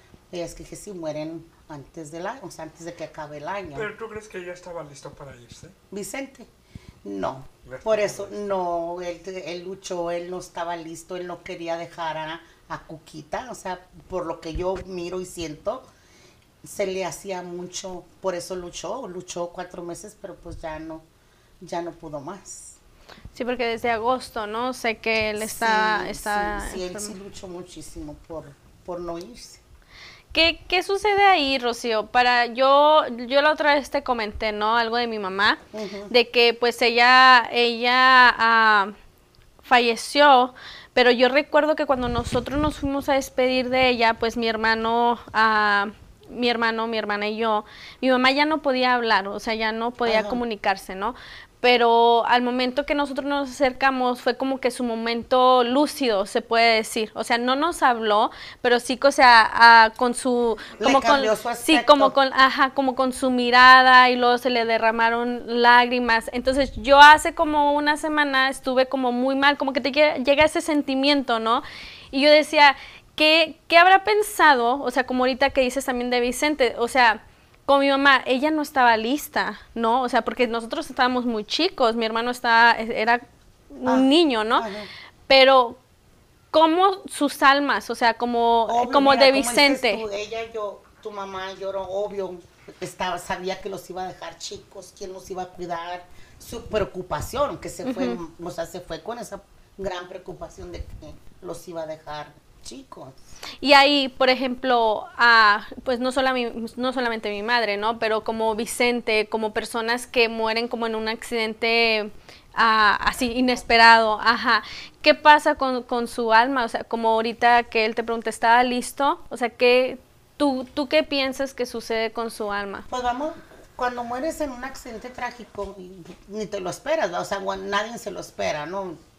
Es que, que sí mueren antes del año, o sea, antes de que acabe el año. Pero tú crees que ya estaba listo para irse? Vicente. No, por eso no, él, él luchó, él no estaba listo, él no quería dejar a, a Cuquita, o sea, por lo que yo miro y siento, se le hacía mucho, por eso luchó, luchó cuatro meses, pero pues ya no, ya no pudo más. Sí, porque desde agosto, ¿no? Sé que él está... Sí, está sí, sí, él enfermo. sí luchó muchísimo por, por no irse. ¿Qué, ¿Qué sucede ahí, Rocío? Para yo, yo la otra vez te comenté, ¿no? Algo de mi mamá, de que pues ella, ella ah, falleció, pero yo recuerdo que cuando nosotros nos fuimos a despedir de ella, pues mi hermano, ah, mi hermano, mi hermana y yo, mi mamá ya no podía hablar, o sea, ya no podía Ajá. comunicarse, ¿no? Pero al momento que nosotros nos acercamos fue como que su momento lúcido, se puede decir. O sea, no nos habló, pero sí, o sea, ah, con su... Le Como cambió con, su sí, como con, ajá, como con su mirada y luego se le derramaron lágrimas. Entonces yo hace como una semana estuve como muy mal, como que te lle- llega ese sentimiento, ¿no? Y yo decía, ¿qué, ¿qué habrá pensado? O sea, como ahorita que dices también de Vicente, o sea, con mi mamá, ella no estaba lista, ¿no? O sea, porque nosotros estábamos muy chicos, mi hermano estaba, era un Ah, niño, ¿no? Pero, ¿cómo sus almas, o sea, como, Obvio, como mira, de como Vicente? tú, ella, yo, tu mamá lloró, obvio, estaba, sabía que los iba a dejar chicos, quién los iba a cuidar, su preocupación, que se fue, o sea, se fue con esa gran preocupación de que los iba a dejar chicos. Y ahí, por ejemplo, ah, pues no, sola mi- no solamente mi madre, ¿no? Pero como Vicente, como personas que mueren como en un accidente ah, así inesperado, ajá. ¿Qué pasa con, con su alma? O sea, como ahorita que él te pregunta, ¿estaba listo? O sea, ¿qué, tú, ¿tú qué piensas que sucede con su alma? Pues vamos, cuando mueres en un accidente trágico, ni te lo esperas, o sea, nadie se lo espera, ¿no?